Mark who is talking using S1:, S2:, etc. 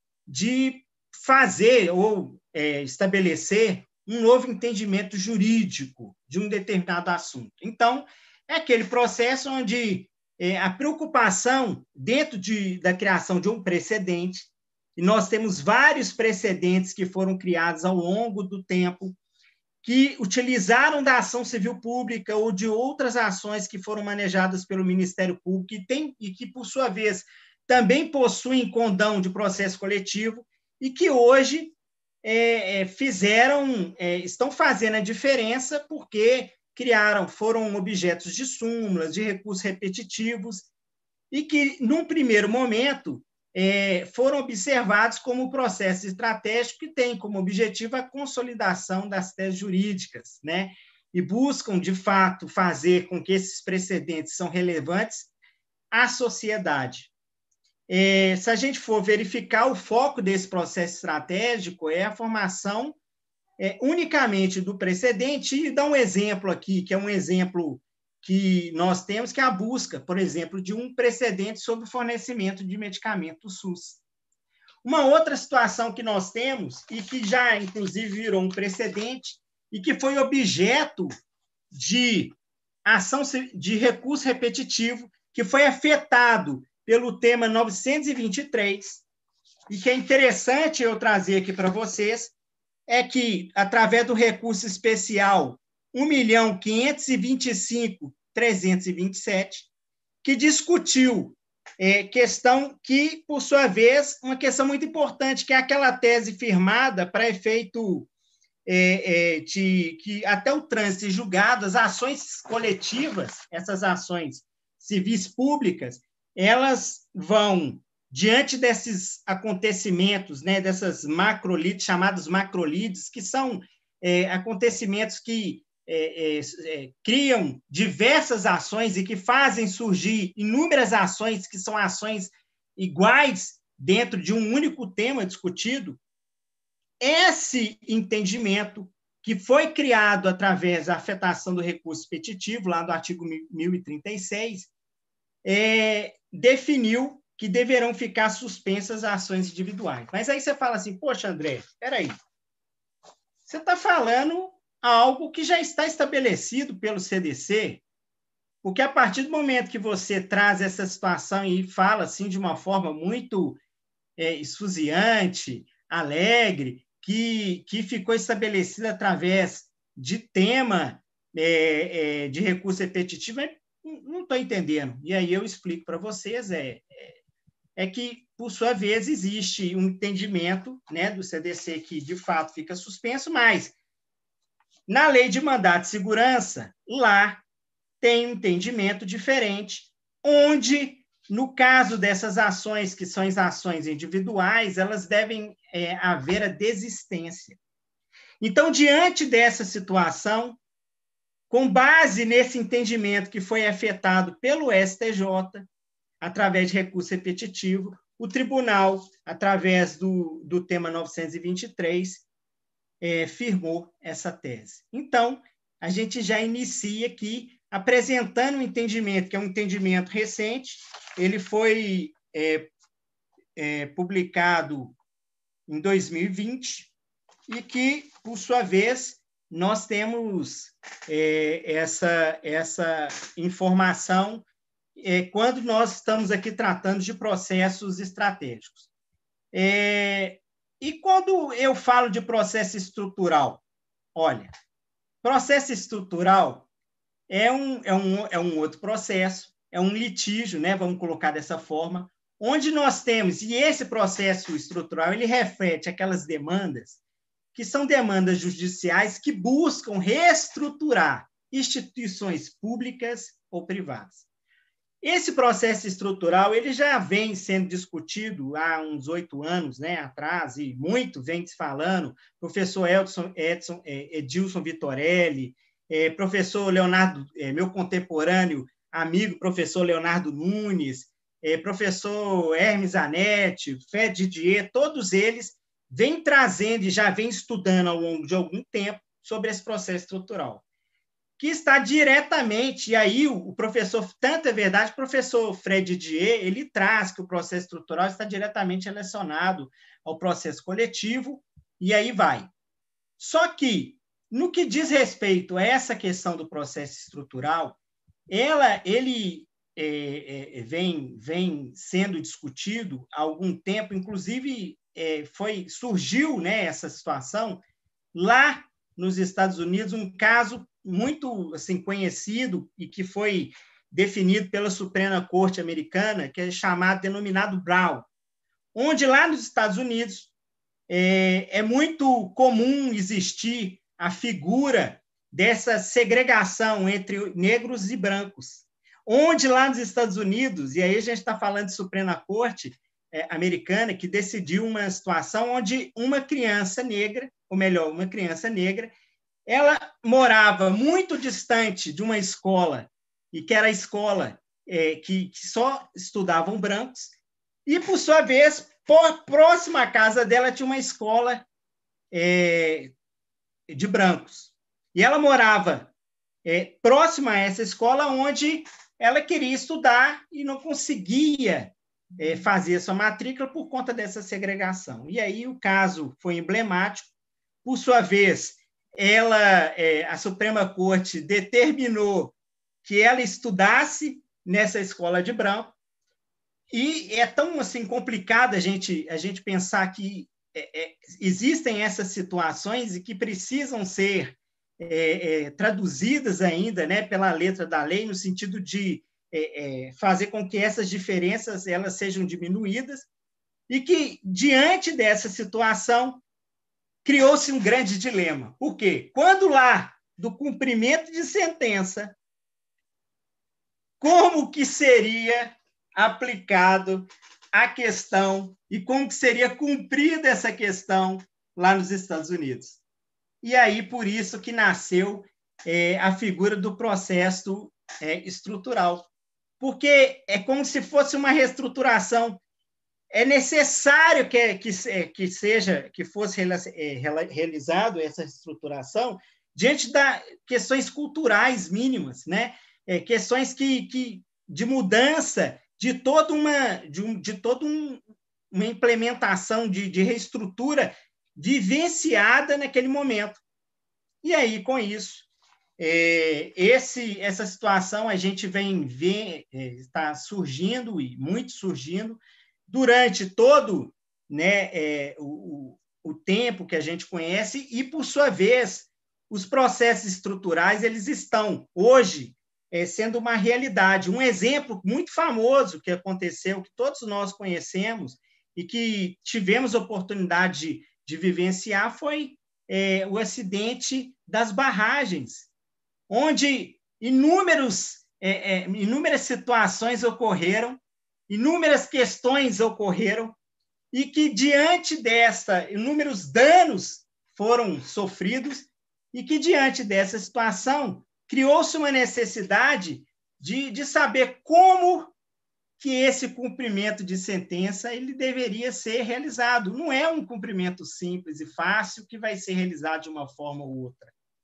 S1: de fazer ou é, estabelecer um novo entendimento jurídico de um determinado assunto. Então, é aquele processo onde é, a preocupação dentro de, da criação de um precedente, e nós temos vários precedentes que foram criados ao longo do tempo, que utilizaram da ação civil pública ou de outras ações que foram manejadas pelo Ministério Público e, tem, e que, por sua vez, também possuem condão de processo coletivo e que hoje é, é, fizeram, é, estão fazendo a diferença porque criaram, foram objetos de súmulas, de recursos repetitivos, e que, num primeiro momento, é, foram observados como processo estratégico que tem como objetivo a consolidação das teses jurídicas, né? e buscam, de fato, fazer com que esses precedentes são relevantes à sociedade. É, se a gente for verificar, o foco desse processo estratégico é a formação é, unicamente do precedente, e dar um exemplo aqui, que é um exemplo que nós temos, que é a busca, por exemplo, de um precedente sobre o fornecimento de medicamento SUS. Uma outra situação que nós temos, e que já, inclusive, virou um precedente, e que foi objeto de ação de recurso repetitivo, que foi afetado pelo tema 923, e que é interessante eu trazer aqui para vocês, é que, através do recurso especial 1.525.327, que discutiu é, questão que, por sua vez, uma questão muito importante, que é aquela tese firmada para efeito é, é, de que até o trânsito julgado, as ações coletivas, essas ações civis públicas, elas vão, diante desses acontecimentos, né, dessas macrolides, chamados macrolides, que são é, acontecimentos que é, é, é, criam diversas ações e que fazem surgir inúmeras ações que são ações iguais dentro de um único tema discutido, esse entendimento que foi criado através da afetação do recurso repetitivo, lá do artigo 1036, é, definiu que deverão ficar suspensas as ações individuais. Mas aí você fala assim, poxa, André, espera aí. Você está falando algo que já está estabelecido pelo CDC, porque a partir do momento que você traz essa situação e fala assim de uma forma muito é, esfuziante, alegre, que, que ficou estabelecida através de tema é, é, de recurso repetitivo, não estou entendendo. E aí eu explico para vocês, é, é, é, que, por sua vez, existe um entendimento né, do CDC que, de fato, fica suspenso, mas na lei de mandato de segurança, lá tem um entendimento diferente, onde, no caso dessas ações, que são as ações individuais, elas devem é, haver a desistência. Então, diante dessa situação, com base nesse entendimento que foi afetado pelo STJ, através de recurso repetitivo, o tribunal, através do, do tema 923, é, firmou essa tese. Então, a gente já inicia aqui
S2: apresentando um entendimento que é um entendimento recente. Ele foi é, é, publicado em 2020 e que, por sua vez, nós temos é, essa, essa informação é, quando nós estamos aqui tratando de processos estratégicos. É, e quando eu falo de processo estrutural, olha, processo estrutural é um, é um, é um outro processo, é um litígio, né? vamos colocar dessa forma, onde nós temos, e esse processo estrutural, ele reflete aquelas demandas que são demandas judiciais que buscam reestruturar instituições públicas ou privadas. Esse processo estrutural ele já vem sendo discutido há uns oito anos né, atrás, e muito vem se falando. Professor Edson, Edson, é, Edilson Vitorelli, é, professor Leonardo, é, meu contemporâneo, amigo, professor Leonardo Nunes, professor Hermes Anetti, Fred Didier, todos eles vêm trazendo e já vêm estudando ao longo de algum tempo sobre esse processo estrutural que está diretamente, e aí o, professor, tanto é verdade, o professor Fred Dier, ele traz que o processo estrutural está diretamente relacionado ao processo coletivo, e aí vai. Só que, no que diz respeito a essa questão do processo estrutural, ela, ele é, é, vem, vem sendo discutido há algum tempo, inclusive é, foi surgiu né, essa situação lá nos Estados Unidos, um caso muito assim conhecido e que foi definido pela Suprema Corte Americana, que é chamado, denominado Brown, onde lá nos Estados Unidos é, é muito comum existir a figura dessa segregação entre negros e brancos, onde lá nos Estados Unidos, e aí a gente está falando de Suprema Corte Americana, que decidiu uma situação onde uma criança negra, ou melhor, uma criança negra, ela morava muito distante de uma escola, e que era a escola é, que, que, só estudavam brancos, e, por sua vez, por, próxima à casa dela tinha uma escola é, de brancos. E ela morava é, próxima a essa escola, onde ela queria estudar e não conseguia é, fazer sua matrícula por conta dessa segregação. E aí o caso foi emblemático. Por sua vez, ela, é, a Suprema Corte determinou que ela estudasse nessa escola de branco e é tão assim complicado a gente a gente pensar que é, é, existem essas situações e que precisam ser é, é traduzidas ainda, né, pela letra da lei no sentido de é, é, fazer com que essas diferenças elas sejam diminuídas e que diante dessa situação criou-se um grande dilema. Por quê? Quando lá do cumprimento de sentença, como que seria aplicado a questão e como que seria cumprida essa questão lá nos Estados Unidos. E aí, por isso que nasceu é, a figura do processo é, estrutural. Porque é como se fosse uma reestruturação é necessário que, que, é, que seja que fosse é, realizado essa estruturação diante das questões culturais mínimas, né? É, questões que, que de mudança de toda uma de, um, de toda um, uma implementação de, de reestrutura vivenciada naquele momento. E aí, com isso, esse, essa situação a gente vem ver, é, está surgindo e muito surgindo, durante todo né, é, o, o tempo que a gente conhece e, por sua vez, os processos estruturais eles estão hoje é, sendo uma realidade. Um exemplo muito famoso que aconteceu, que todos nós conhecemos e que tivemos oportunidade de, de vivenciar, foi é, o acidente das barragens, onde inúmeros, é, é inúmeras situações ocorreram inúmeras questões ocorreram e que, diante desta, inúmeros danos foram sofridos e que, diante dessa situação, criou-se uma necessidade de, de saber como que esse cumprimento de sentença ele deveria ser realizado. Não é um cumprimento simples e fácil que vai ser realizado de uma forma ou outra.